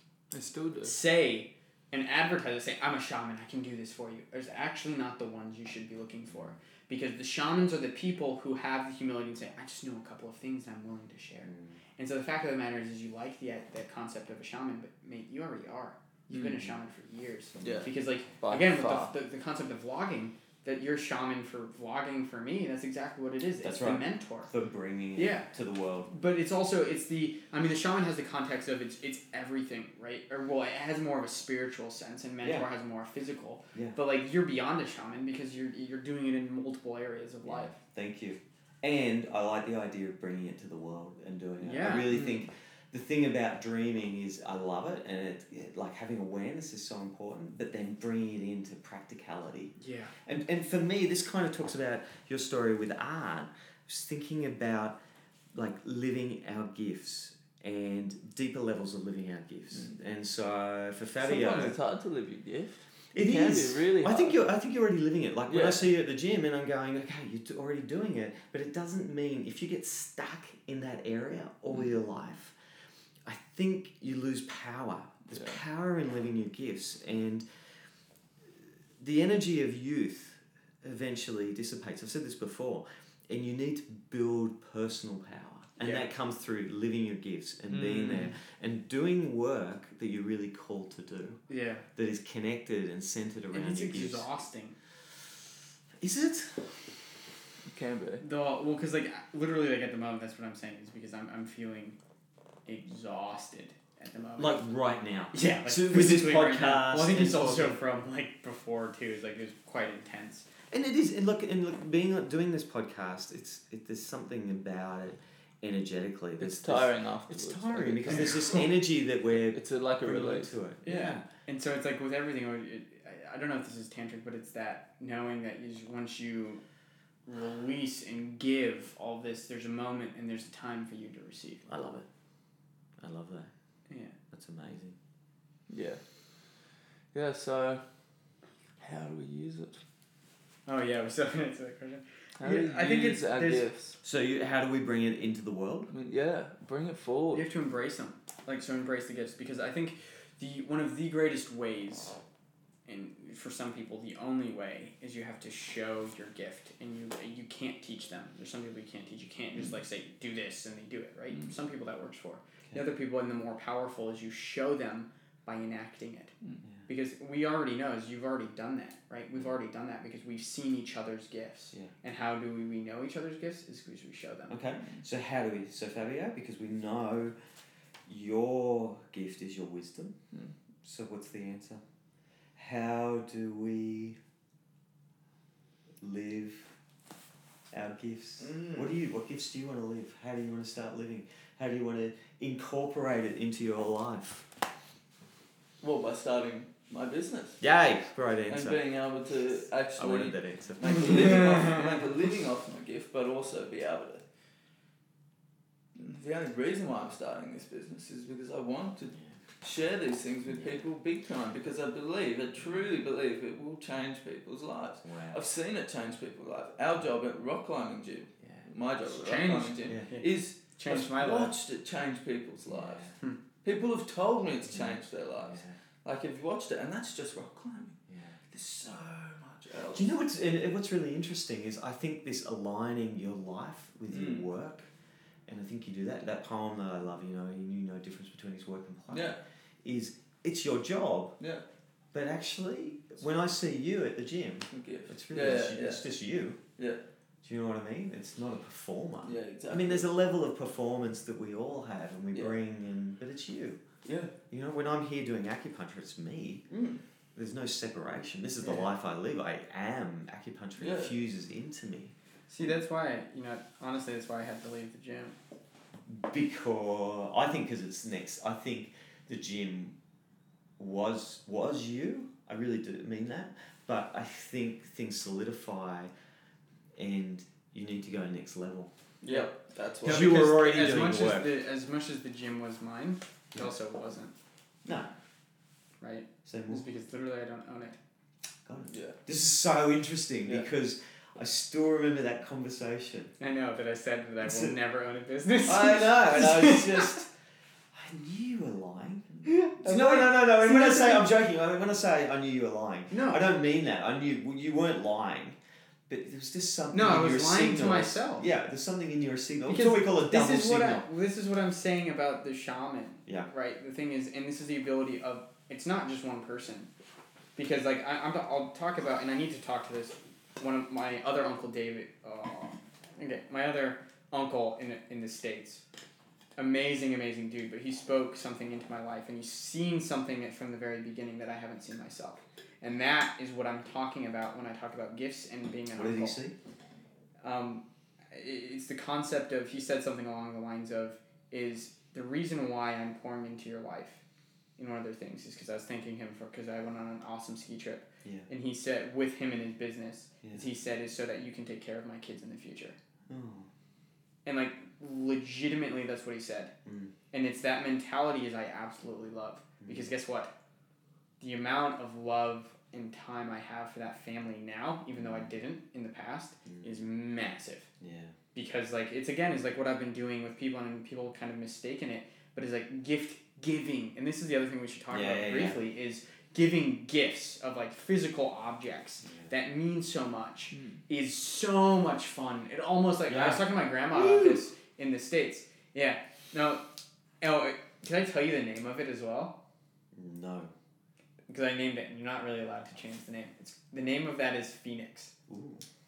I still do. say and advertise say I'm a shaman, I can do this for you. There's actually not the ones you should be looking for because the shamans are the people who have the humility and say I just know a couple of things and I'm willing to share. Mm. And so the fact of the matter is, is you like the the concept of a shaman, but mate, you already are. You've been a Mm. shaman for years. Yeah. Because like By again, far. with the, the, the concept of vlogging, that you're a shaman for vlogging for me. That's exactly what it is. That's it's the right. mentor. For bringing it Yeah. to the world. But it's also it's the I mean the shaman has the context of it's it's everything right or well it has more of a spiritual sense and mentor Yeah. has more physical. Yeah. But like you're beyond a shaman because you're you're doing it in multiple areas of life. Thank you. And I like the idea of bringing it to the world and doing it. Yeah. I really Mm. think the thing about dreaming is I love it, and it, it like having awareness is so important. But then bringing it into practicality, Yeah. and and for me, this kind of talks about your story with art. Just thinking about like living our gifts and deeper levels of living our gifts. And so for Fabio, Sometimes it's hard to live your gift. it It can is be really I think hard. you're. I think you're already living it. Like when I Yeah. see you at the gym, and I'm going, okay, you're t- already doing it. But it doesn't mean if you get stuck in that area all Mm. your life, I think you lose power. There's Yeah. power in living your gifts, and the energy of youth eventually dissipates. I've said this before, and you need to build personal power. And Yeah. that comes through living your gifts and being Mm. there and doing work that you're really called to do Yeah. that is connected and centered around And it's your gifts. exhausting. Is it? It can be. The well, because like literally, like at the moment, that's what I'm saying is because I'm I'm feeling exhausted at the moment. Like right now. Yeah, like So with this physically right now. podcast well, I think and it's also talking. from like before too. Is like it was quite intense. And it is and look and look being doing this podcast, it's it, there's something about it energetically. It's that's- that's- tiring afterwards. It's like, tiring it- because there's this energy that we're it's a, like a bringing release. to it. Yeah. And so it's like with everything, or it, I, I don't know if this is tantric, but it's that knowing that you, once you release and give all this, there's a moment and there's a time for you to receive. I love it. I love that. Yeah. That's amazing. Yeah. Yeah, so how do we use it? Oh yeah, we still have to answer that question. How do Yeah, we I think use it's- our there's- gifts? So you, how do we bring it into the world? I mean, yeah, bring it forward. You have to embrace them, like so embrace the gifts because I think the one of the greatest ways, and for some people the only way is you have to show your gift and you you can't teach them. There's some people you can't teach. You can't just like say do this and they do it right. Mm. For some people that works for. The other people and the more powerful is you show them by enacting it. Because we already know is you've already done that, right? We've already done that because we've seen each other's gifts. Yeah. And how do we know each other's gifts? Is because we show them. Okay. So how do we so Fabio, because we know your gift is your wisdom. Mm. So what's the answer? How do we live our gifts? Mm. Hmm. What do you what gifts do you want to live? How do you want to start living? How do you want to incorporate it into your life? Well, by starting my business Yay! Right and answer. being able to I actually wanted that answer. make a living off, make a living off my gift, but also be able to. The only reason why I'm starting this business is because I want to share these things with Yeah. people big time because I believe, I truly believe it will change people's lives. Wow. I've seen it change people's lives. Our job at Rock Climbing Gym, Yeah. my job It's at Rock Climbing changed. Gym, Yeah. Yeah. is Changed I've my life. watched it change people's lives. Yeah. People have told me it's Yeah. changed their Yeah. lives. Like, if you watched it, and that's just rock climbing. Yeah. There's so much else. Do you know what's and and what's really interesting is I think this aligning your life with Mm. your work, and I think you do that. That poem that I love, you know, you know, difference between his work and play. Yeah, is it's your job, yeah, but actually, when I see you at the gym, good gift. it's really Yeah, just, yeah. it's just you. Yeah. Do you know what I mean? It's not a performer. Yeah, exactly. I mean, there's a level of performance that we all have, and we Yeah. bring, and but it's you. Yeah. You know, when I'm here doing acupuncture, it's me. Mm. There's no separation. This is the Yeah. life I live. I am acupuncture Yeah. infuses into me. See, that's why you know. Honestly, that's why I had to leave the gym. because I think because it's next. I think the gym was was you. I really do mean that, but I think things solidify, and you need to go next level. Yeah, that's Yeah, what. You were because already as doing much the work. As, the, as much as the gym was mine, it Yeah. also wasn't. No. Right? So It's because literally I don't own it. got it. Yeah. This is so interesting Yeah. because I still remember that conversation. I know that I said that I It's will a- never own a business. I know, and I was just. I knew you were lying. No, no, no, no. And See, when I that's say the- I'm joking, I mean, when I say I knew you were lying, No. I don't mean that. I knew well, you weren't lying, but there was just something. No, in I your was lying to signal. myself. Yeah, there's something in your signal. That's Because what we call a double this is what signal. I, this is what I'm saying about the shaman. Yeah. Right. The thing is, and this is the ability of it's not just one person, because like I, I'm I'll talk about and I need to talk to this one of my other uncle David. Uh, okay, my other uncle in the- in the states. Amazing, amazing dude, but he spoke something into my life, and he's seen something from the very beginning that I haven't seen myself, and that is what I'm talking about when I talk about gifts and being an What did uncle he see? um, i- it's the concept of he said something along the lines of is the reason why I'm pouring into your life in one of their things is because I was thanking him for because I went on an awesome ski trip Yeah. and he said with him and his business Yeah. as he said is so that you can take care of my kids in the future Oh. and like legitimately that's what he said Mm. and it's that mentality is I absolutely love because guess what the amount of love and time I have for that family now even though I didn't in the past Mm. is massive Yeah. because like it's again is like what I've been doing with people and people kind of mistaken it, but it's like gift giving, and this is the other thing we should talk Yeah, about yeah, yeah. briefly is giving gifts of like physical objects Yeah. that mean so much Mm. is so much fun. It almost like I was Hmm. Yeah. talking to my grandma about this in the states. Yeah. No. Oh, can I tell you the name of it as well? No. Because I named it. and You're not really allowed to change the name. It's the name of that is Phoenix Ooh.